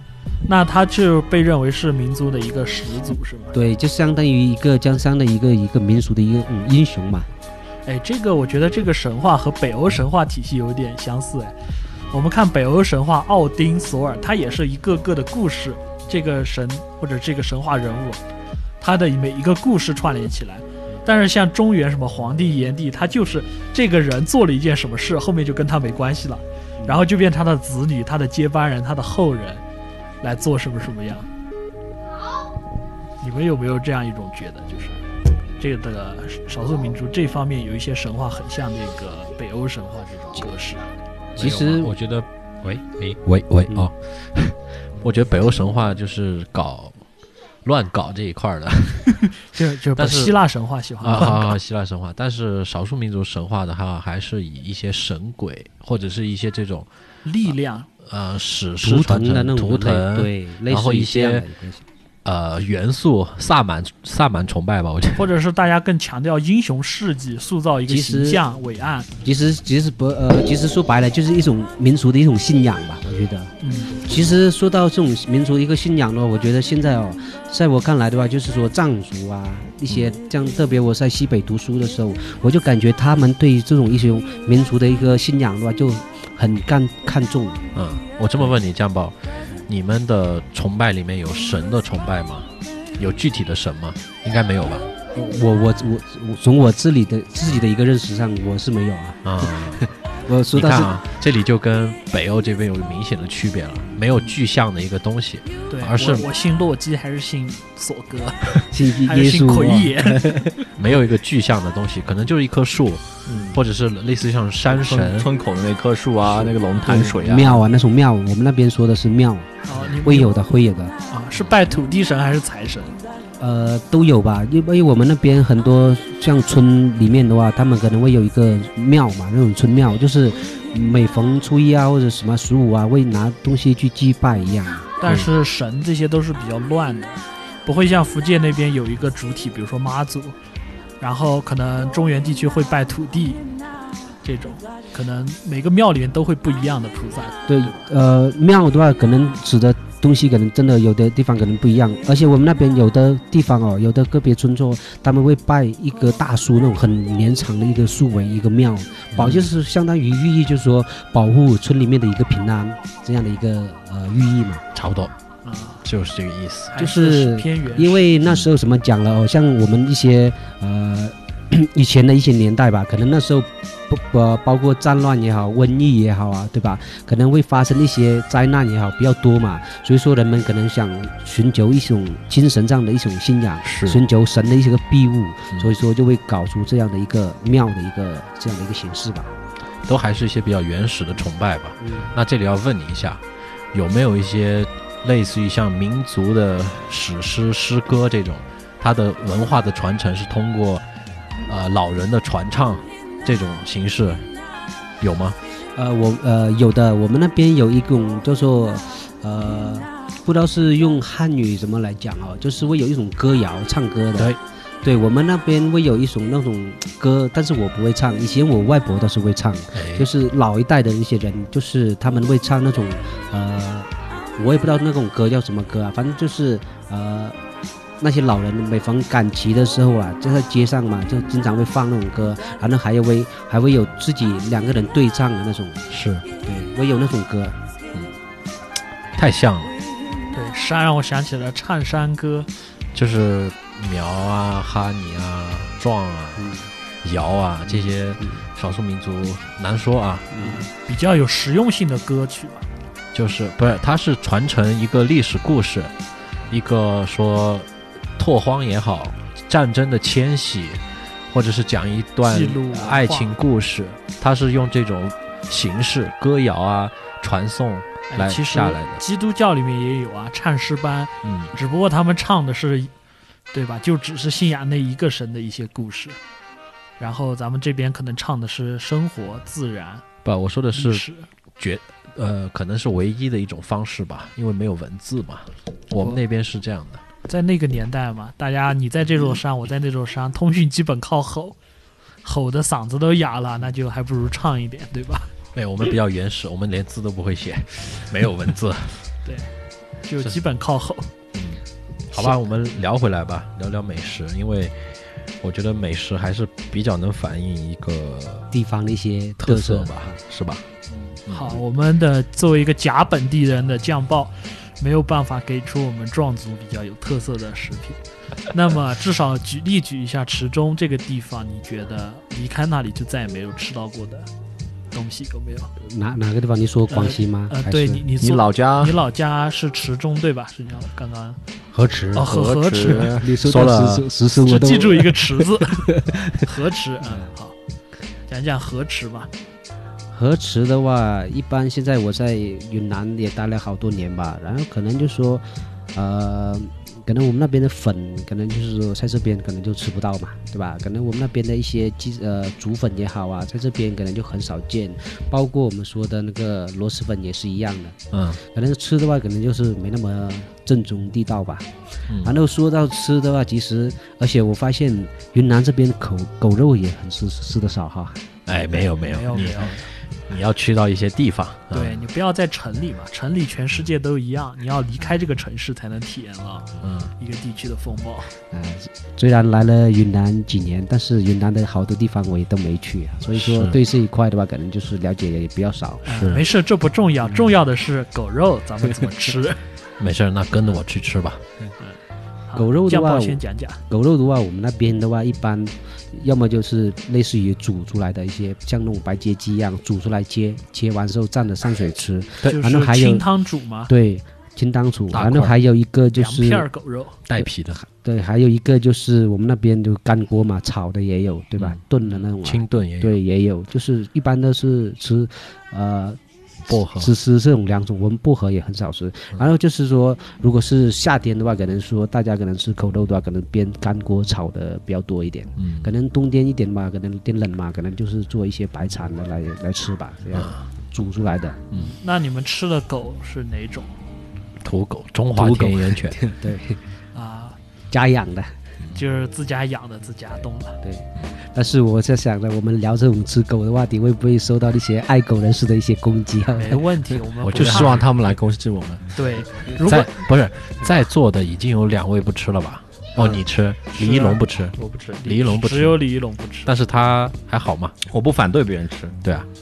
那他就被认为是民族的一个始祖，是吗？对，就相当于一个江山的一个一个民俗的一个、嗯英雄嘛。哎，这个我觉得这个神话和北欧神话体系有点相似哎。我们看北欧神话奥丁、索尔，它也是一个个的故事，这个神或者这个神话人物，它的每一个故事串联起来。但是像中原什么黄帝、炎帝，他就是这个人做了一件什么事，后面就跟他没关系了，然后就变他的子女、他的接班人、他的后人来做什么什么样。你们有没有这样一种觉得，就是？这个少数民族这方面有一些神话很像那个北欧神话这种啊格式。其实我觉得，喂喂喂喂 嗯哦，我觉得北欧神话就是搞乱搞这一块儿的就就把但是希腊神话喜欢啊 乱啊搞啊，希腊神话。但是少数民族神话的话，还是以一些神鬼或者是一些这种力量，呃史诗图传腾的那承、种图类腾对，类然后似于一这样些的一个呃元素，萨满萨满崇拜吧，我觉得。或者是大家更强调英雄事迹，塑造一个其实形象伟岸。其实其实不呃，其实说白了就是一种民族的一种信仰吧，我觉得。嗯，其实说到这种民族一个信仰呢，我觉得现在哦，在我看来的话，就是说藏族啊一些这样，特别我在西北读书的时候，我就感觉他们对于这种一些民族的一个信仰的话，就很看看重。嗯，我这么问你，酱宝，你们的崇拜里面有神的崇拜吗？有具体的神吗？应该没有吧？我我我我从我自己的自己的一个认识上，我是没有啊。啊、 我说你到看是啊，这里就跟北欧这边有明显的区别了，没有具象的一个东西。对，而是我我信洛基还是信索格，信 还是耶信稣奎哦，爷？ 没有一个具象的东西，可能就是一棵树，嗯，或者是类似于像山神村。村口的那棵树啊，那个龙潭水啊，庙啊那种庙，我们那边说的是庙，哦，你会有的会有的。啊？是拜土地神还是财神？呃，都有吧，因为我们那边很多像村里面的话，他们可能会有一个庙嘛，那种村庙，就是每逢初一啊或者什么十五啊，会拿东西去祭拜一样。但是神这些都是比较乱的，不会像福建那边有一个主体，比如说妈祖，然后可能中原地区会拜土地这种，可能每个庙里面都会不一样的菩萨。对，呃，庙的话，可能指的东西可能真的有的地方可能不一样，而且我们那边有的地方哦，有的个别村落他们会拜一棵大树，那种很绵长的一个树为一个庙，保就是相当于寓意，就是说保护村里面的一个平安这样的一个呃寓意嘛。差不多啊、哎就是这个意思。还就是是偏远，因为那时候怎么讲了哦，像我们一些呃以前的一些年代吧，可能那时候不不包括战乱也好，瘟疫也好啊，对吧？可能会发生一些灾难也好，比较多嘛，所以说人们可能想寻求一种精神上的一种信仰，是寻求神的一些个庇护，嗯所以说就会搞出这样的一个庙的一个这样的一个形式吧。都还是一些比较原始的崇拜吧。嗯，那这里要问你一下，有没有一些类似于像民族的史诗、诗歌这种，它的文化的传承是通过呃老人的传唱这种形式，有吗？呃，我呃有的，我们那边有一种叫做呃，不知道是用汉语怎么来讲哦，就是会有一种歌谣唱歌的。对，对我们那边会有一种那种歌，但是我不会唱，以前我外婆倒是会唱，哎就是老一代的一些人，就是他们会唱那种呃，我也不知道那种歌叫什么歌啊，反正就是呃。那些老人每逢赶集的时候啊，就在街上嘛，就经常会放那种歌，然后还有会还会有自己两个人对唱的那种，是对，我有那种歌，太像了，对山让我想起了唱山歌，就是苗啊、哈尼啊、壮啊、嗯瑶啊这些嗯少数民族难说啊，嗯，比较有实用性的歌曲吧。就是不是，它是传承一个历史故事，一个说拓荒也好，战争的迁徙，或者是讲一段记录爱情故事，它是用这种形式歌谣啊传送哎来其实下来的。基督教里面也有啊，唱诗班，嗯，只不过他们唱的是，对吧？就只是信仰那一个神的一些故事，然后咱们这边可能唱的是生活、自然、不，我说的历是史呃，可能是唯一的一种方式吧，因为没有文字嘛。我们那边是这样的，在那个年代嘛，大家你在这座山，我在那座山，通讯基本靠吼，吼的嗓子都哑了，那就还不如唱一点，对吧？对，哎我们比较原始，我们连字都不会 写，没有文字。就是基本靠吼。好吧，我们聊回来吧，聊聊美食，因为我觉得美食还是比较能反映一个地方的一些特色色吧，是吧？好，我们的作为一个假本地人的酱爆，没有办法给出我们壮族比较有特色的食 品。那么至少举例举一下池中这个地方，你觉得离开那里就再也没有吃到过的东西有没有？哪哪个地方？你说广西吗？呃，还对是嗯你你你做老家你老家是池中对吧？是你刚刚河池哦河河池， 你说说了到十十只我都记住一个池 字，河池。嗯，好，讲讲河池吧。河池的话，一般现在我在云南也待了好多年吧，然后可能就说，呃，可能我们那边的粉，可能就是说在这边可能就吃不到嘛，对吧？可能我们那边的一些鸡呃竹粉也好啊，在这边可能就很少见，包括我们说的那个螺蛳粉也是一样的。嗯，可能吃的话，可能就是没那么正宗地道吧。嗯然后说到吃的话，其实而且我发现云南这边狗狗肉也很吃吃的少哈。哎，没有没没有你没有，你要去到一些地方，嗯对你不要在城里嘛，城里全世界都一样，你要离开这个城市才能体验到嗯，一个地区的风貌。呃，虽然来了云南几年，但是云南的好多地方我也都没去啊，所以说是对这一块的话，可能就是了解也比较少。哎是没事，这不重嗯要，重要的是狗肉咱们怎么 吃。没事儿，那跟着我去吃吧。好狗肉的酱话爆我先讲讲，狗肉的话，我们那边的话，一般要么就是类似于煮出来的一些，像那种白切鸡一样煮出来切，切完之后蘸着上水吃。对就反正是还有清汤煮嘛，对，清汤煮。大块然后还有一个就啊两是片儿狗肉，带皮的对，还有一个就是我们那边就干锅嘛，炒的也有，对吧？嗯炖的那种、啊，清炖也有，对，也有。就是一般都是吃，呃，薄荷，只吃这种两种，我们薄荷也很少吃。然后就是说，如果是夏天的话，可能说大家可能吃口肉的话，可能边干锅炒的比较多一点。嗯可能冬天一点嘛，可能有点冷嘛，可能就是做一些白蚕的来来吃吧，这样煮出来的。那你们吃的狗是哪种土狗，中华土狗田园 犬，对，啊？家养的。就是自家养的，自家弄的。但是我在想着，我们聊这种吃狗的话题，会不会受到一些爱狗人士的一些攻击啊？没问题，我们我不就怕希希望他们来攻击我们。对。如在果不是在座的已经有两位不吃了吧？哦，你吃，李一龙不吃，我不吃，李一龙不吃只有李一龙不吃。但是他还好嘛？我不反对别人吃， 对啊，